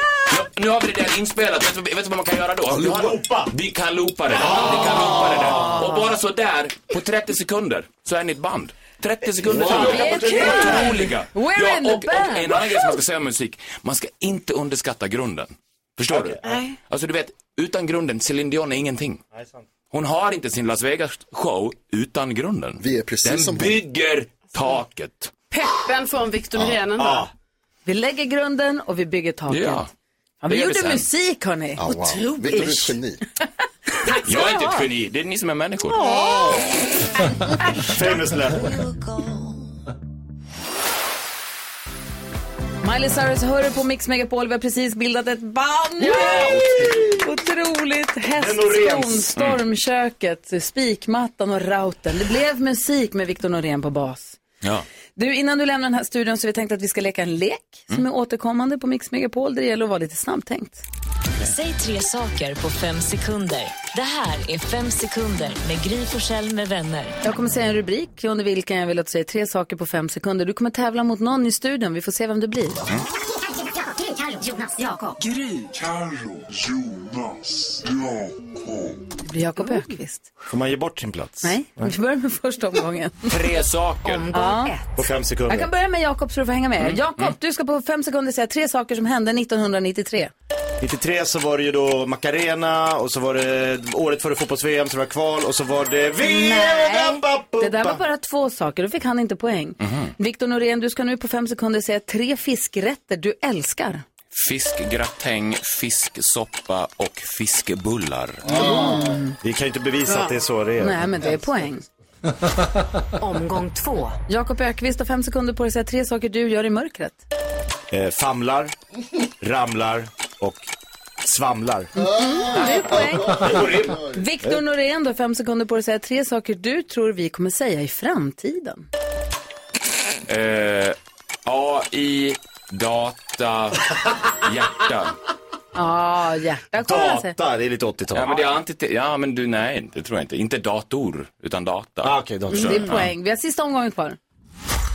Nu, nu har vi det där inspelat, vet du, vet du vad man kan göra då? Vi, har, Loopa. vi kan loopa det, vi kan loopa det där. Och bara så där, på 30 sekunder, så är ni ett band. 30 sekunder Wow. Otroliga. We're in the och, och en annan grej som man ska säga om musik, man ska inte underskatta grunden. Förstår du? Nej. Alltså du vet, utan grunden, Céline Dion är ingenting. Hon har inte sin Las Vegas-show utan grunden. Vi är precis Den som hon. bygger taket. Peppen från Victor Norén ändå. Vi lägger grunden och vi bygger taket. Ja. Ja, Det vi gör vi gjorde sen. musik hörni. Ja, wow. Victor är ett geni. Jag är inte ett geni, det är ni som är människor. Famous left. Miley Cyrus hör på Mix Megapol. Vi har precis bildat ett band. Otroligt. Hästskon, Noréns. stormköket, spikmattan och routern. Det blev musik med Victor Norén på bas. Ja. Du, innan du lämnar den här studion så har vi tänkt att vi ska leka en lek som är återkommande på Mix Megapol där det gäller att vara lite snabbtänkt. Säg tre saker på fem sekunder. Det här är Fem sekunder med Gry Forssell med vänner. Jag kommer säga en rubrik under vilken jag vill att du säger tre saker på fem sekunder. Du kommer tävla mot någon i studion. Vi får se vem det blir. Jonas, Jakob. Gry, Carro, Jonas, Jakob. Det blir Jakob Ökvist. Får man ge bort sin plats? Nej, vi börjar med första omgången. Tre saker. Ja. På fem sekunder. Jag kan börja med Jakob så du får hänga med. Jakob, du ska på fem sekunder säga tre saker som hände 1993. 93 så var det ju då Macarena och så var det året före fotbolls-VM så var det kval och så var det VM. Nej, det där var bara två saker. Då fick han inte poäng. Viktor Norén, du ska nu på fem sekunder säga tre fiskrätter du älskar. Fiskgratäng, fisksoppa och fiskebullar. Vi kan ju inte bevisa att det är så det är. Nej, men det är poäng. Omgång två. Jakob Ökvist har fem sekunder på dig att säga tre saker du gör i mörkret. Eh, famlar, ramlar och svamlar. Det är poäng. Viktor Norén, du har fem sekunder på dig att säga tre saker du tror vi kommer säga i framtiden. Eh, AI, data, hjärta. Ja, hjärta kommer jag säga. Data, det är lite 80-tal. Ja men det är anti Ja men du, nej, det tror jag inte. Inte dator, utan data. Ah, okej, dator. Det är poäng. Vi har sista omgången kvar.